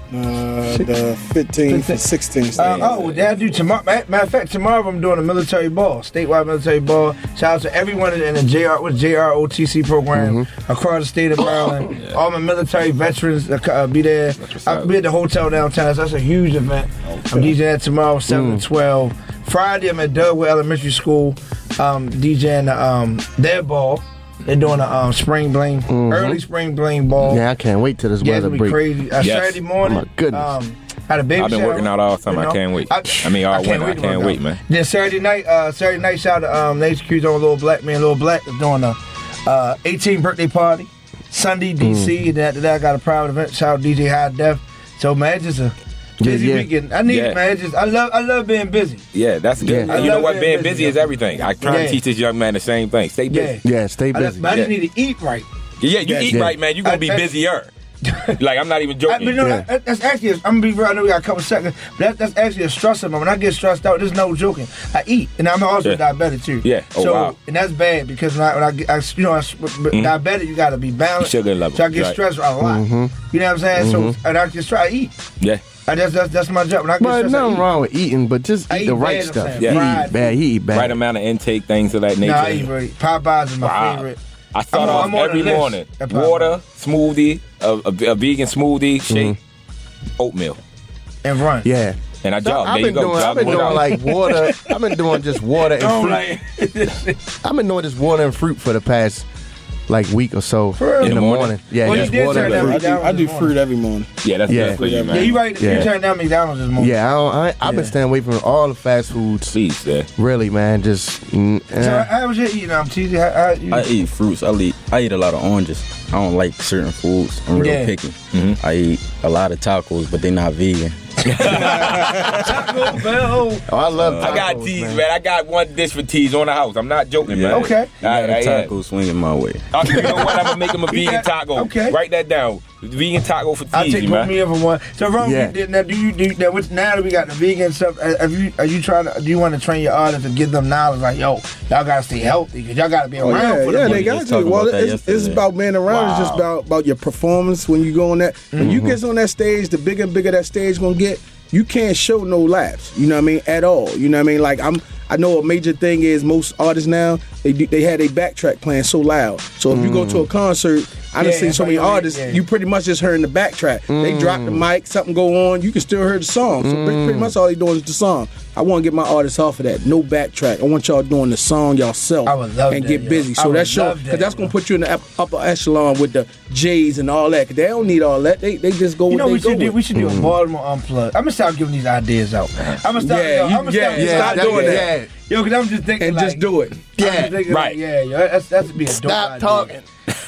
Uh, the 15th, 16th. Uh, oh, well, yeah, I do tomorrow. ma- Matter of fact, tomorrow I'm doing a military ball, statewide military ball. Shout out to everyone in the JR with JROTC program across the state of Maryland. All my military veterans uh, co- uh, be there. I'll be at the hotel downtown. So that's a huge event. I'm DJing that tomorrow, seven to twelve. Friday, I'm at Dougwood Elementary School, um, DJing the, um, their ball. They're doing a um, spring bling, early spring bling ball. Yeah, I can't wait till this Oh. Yeah, it's weather gonna be break. crazy. Uh, Saturday morning. My goodness. Um, had a baby I've been shower, working out all summer. you I know? can't wait. I, mean, all I can't winter. I wait to can't work wait, out. man. Then Saturday night, uh, Saturday night, shout out to um, Nation Q's on Little Black Man. Little Black is doing a uh, 18 birthday party. Sunday, Mm. DC. And then after that, I got a private event. Shout out DJ High Def. So, man, it's just a busy yeah. weekend. I need Yeah. it, man. It's just, I love, I love being busy. Yeah, that's good. Yeah. I You know love what? being Being busy, busy, is everything. I try Yeah. to teach this young man the same thing. Stay busy. Yeah. Yeah, stay I love- busy. but I just Yeah. need to eat right. Yeah, you eat Yeah. right, man. You're going to be I- I- busier. like, I'm not even I, joking. but no, that, that's actually. I'm gonna be real. I know we got a couple seconds, but that, that's actually a stressor. moment. When I get stressed out, there's no joking. I eat, and I'm also Yeah. diabetic too. Yeah. Oh, so, wow. And that's bad because when I, when I, get, I you know, I, s- but- but Mhm. diabetic, you got to be balanced. Sugar level, So I get right. stressed a lot. You know what I'm saying? Mhm. So, and I just try to eat. Yeah. I just that's that's my job. When I get But stressed, I nothing eat. wrong with eating, but just I eat eat the bad, right I'm stuff. saying. You Fried. eat bad. He eat bad. Right amount of intake, things of that nature. Nah, I eat right. Popeyes is my Wow. favorite. I start I'm on- off I'm on every the list morning. at Popeyes. Water, smoothie, a, a- a vegan smoothie, shake, oatmeal. And run. Yeah. And I jog. I've there been you go. doing. I've Jog been one doing hour. like water. I've been doing just water and Don't fruit. I've been doing just water and fruit for the past like week or so For real? in, the morning. Yeah, just water and I fruit. do, I do fruit every morning. Yeah, that's Yeah. good for you, man. Yeah, you right. You Yeah. turned down McDonald's this morning. Yeah, I don't, I, I've been staying away from all the fast foods. Please, yeah. Really, man, just. mm, eh. So how was your eating? I'm teasing. How, how you, I eat fruits. I eat. I eat a lot of oranges. I don't like certain foods. I'm real Yeah. picky. Mm-hmm. I eat a lot of tacos, but they not vegan. Bell. Oh, I love. I got tacos, teas, man. man. I got one dish for teas on the house. I'm not joking, man. Okay. All right, all right, yeah. taco swinging my way. Oh, you know what? I'm gonna make him a vegan taco. Okay. Write that down. Vegan taco for I'll teasy, take man. one meal for one. So, Rome, Yeah. you did, now do you do now? With, now that we got the vegan stuff, uh, have you are you trying to? Do you want to train your artists to give them knowledge? Like, yo, y'all gotta stay healthy because y'all gotta be Oh, around for yeah, yeah, the they money. got you. Well, it's, it's about being around. It's just Wow. about, about your performance when you go on that. When you get on that stage, the bigger and bigger that stage gonna get, you can't show no laps. You know what I mean? At all. You know what I mean? Like I'm, I know a major thing is most artists now they do, they had a backtrack playing so loud. So if you go to a concert, honestly, Yeah, so many yeah, yeah, artists, yeah. you pretty much just hearing the backtrack. They drop the mic, something go on, you can still hear the song. So pretty, pretty much all they doing is the song. I want to get my artists off of that. No backtrack. I want y'all doing the song yourself I would love and that, get yo. busy. I So would that's your, love that, because that's gonna put you in the up- upper echelon with the J's and all that. 'cause they don't need all that. They they just go. You know, what we should they go do. with. Mm-hmm. We should do a Baltimore unplug. I'm gonna stop giving these ideas out. I'm gonna stop. Yeah, yo, you- I'm gonna yeah, stop, yeah, stop stop doing doing that. Yo, because I'm just thinking And like, just do it. I'm just thinking, like, Right. yeah, yo, that's that's be a dope Stop idea. talking.